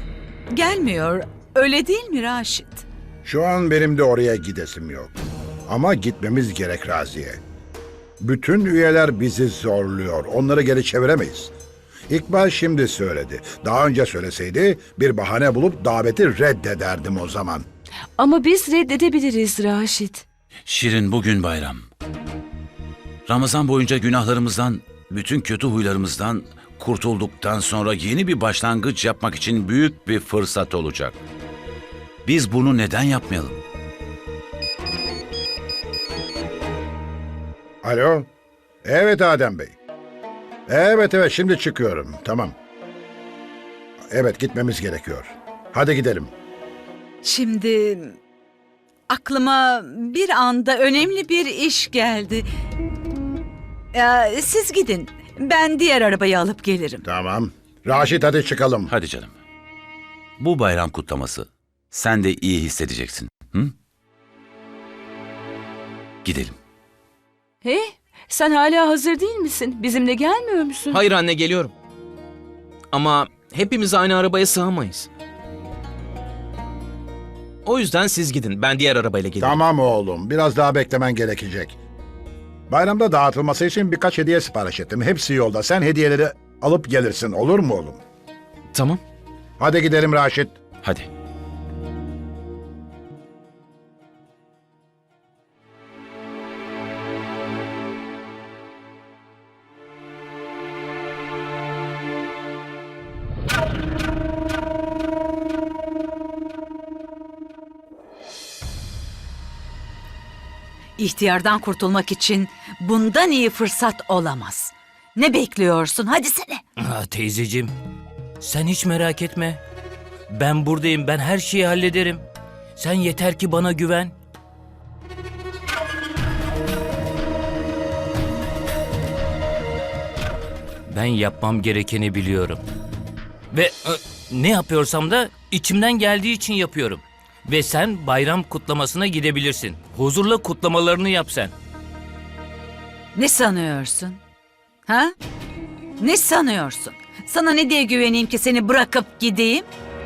gelmiyor. Öyle değil mi Raşit? Şu an benim de oraya gidesim yok. Ama gitmemiz gerek Raziye. Bütün üyeler bizi zorluyor. Onları geri çeviremeyiz. İkbal şimdi söyledi. Daha önce söyleseydi bir bahane bulup daveti reddederdim o zaman. Ama biz reddedebiliriz Raşit. Şirin bugün bayram. Ramazan boyunca günahlarımızdan, bütün kötü huylarımızdan kurtulduktan sonra yeni bir başlangıç yapmak için büyük bir fırsat olacak. Biz bunu neden yapmayalım? Alo? Evet Adem Bey. Evet evet şimdi çıkıyorum. Tamam. Evet gitmemiz gerekiyor. Hadi gidelim. Şimdi aklıma bir anda önemli bir iş geldi. Ya, siz gidin. Ben diğer arabayı alıp gelirim. Tamam. Raşit hadi çıkalım. Hadi canım. Bu bayram kutlaması. Sen de iyi hissedeceksin. Hı? Gidelim. He? Sen hala hazır değil misin? Bizimle gelmiyor musun? Hayır anne geliyorum. Ama hepimiz aynı arabaya sığamayız. O yüzden siz gidin. Ben diğer arabayla gelirim. Tamam oğlum. Biraz daha beklemen gerekecek. Bayramda dağıtılması için birkaç hediye sipariş ettim. Hepsi yolda. Sen hediyeleri alıp gelirsin. Olur mu oğlum? Tamam. Hadi gidelim Raşit. Hadi. İhtiyardan kurtulmak için bundan iyi fırsat olamaz. Ne bekliyorsun? Hadi sene. Ha, teyzeciğim, sen hiç merak etme. Ben buradayım, ben her şeyi hallederim. Sen yeter ki bana güven. Ben yapmam gerekeni biliyorum. Ve e, ne yapıyorsam da içimden geldiği için yapıyorum. Ve sen bayram kutlamasına gidebilirsin. Huzurla kutlamalarını yap sen. Ne sanıyorsun? Ha? Ne sanıyorsun? Sana ne diye güveneyim ki seni bırakıp gideyim?